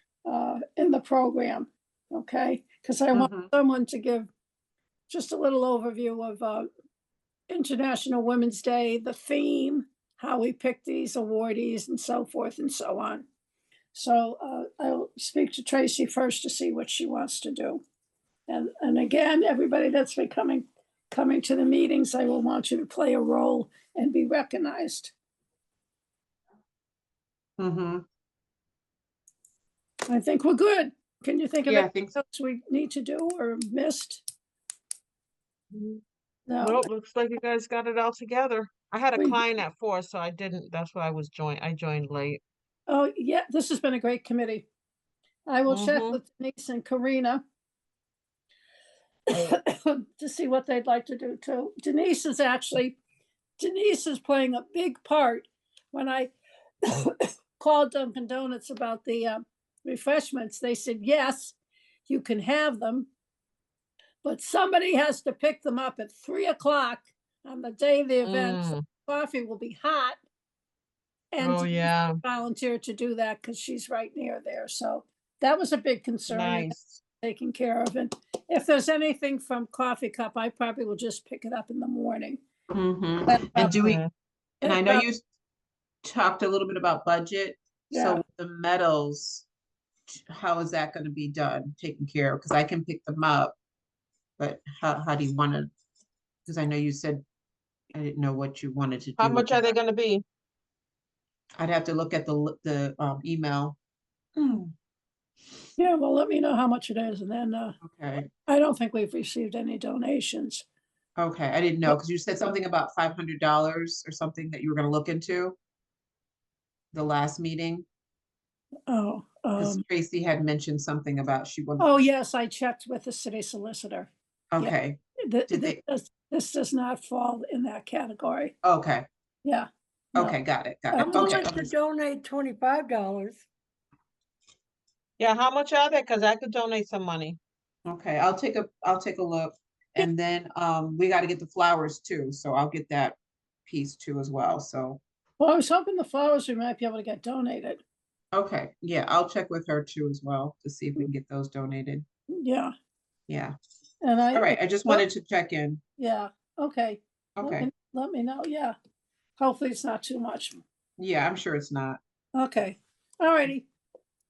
uh, in the program, okay? Because I want Mhm. someone to give just a little overview of uh, International Women's Day, the theme, how we pick these awardees and so forth and so on. So uh, I'll speak to Tracy first to see what she wants to do. And, and again, everybody that's been coming, coming to the meetings, I will want you to play a role and be recognized. Mhm. I think we're good. Can you think of Yeah, I anything think so. else we need to do or missed? Mm, No, Nope, looks like you guys got it all together. I had We- a client at four, so I didn't, that's why I was joined, I joined late. oh, yeah, this has been a great committee. I will check Mhm. with Denise and Karina to see what they'd like to do too. Denise is actually, Denise is playing a big part. When I called Dunkin' Donuts about the uh, refreshments, they said, yes, you can have them. But somebody has to pick them up at three o'clock on the day of the event. so Mm, Coffee will be hot. And Oh, Denise yeah, volunteered to do that because she's right near there. So that was a big concern. and nice. taken care of. And if there's anything from Coffee Cup, I probably will just pick it up in the morning. Mhm. That's And do we, Yeah. And I know about- you s- talked a little bit about budget, Yeah. so with the medals, t- how is that gonna be done, taken care of? Cause I can pick them up. But how, how do you wanna, cause I know you said, I didn't know what you wanted to do. How with much the are they med- gonna be? I'd have to look at the, l- the, um, email. Mm, Yeah, well, let me know how much it is. And then uh, Okay, I don't think we've received any donations. okay, I didn't know, cause you said something about five hundred dollars or something that you were gonna look into. The last meeting, Oh, cause um, Tracy had mentioned something about she wanted, oh, yes, I checked with the city solicitor. yeah. okay, Th- Did th- they- This this does not fall in that category. okay, Yeah. no. okay, got it, got I'm it, okay. willing to donate twenty-five dollars. Yeah, how much are they? Cause I could donate some money. Okay, I'll take a, I'll take a look, and then, um, we gotta get the flowers too, so I'll get that piece too as well, so. Well, I was hoping the flowers we might be able to get donated. Okay, yeah, I'll check with her too as well, to see if we can get those donated, Yeah. yeah, And I. all right, I just well- wanted to check in, Yeah. Okay. let okay, me- Let me know. Yeah. Hopefully it's not too much. yeah, I'm sure it's not. Okay, all righty.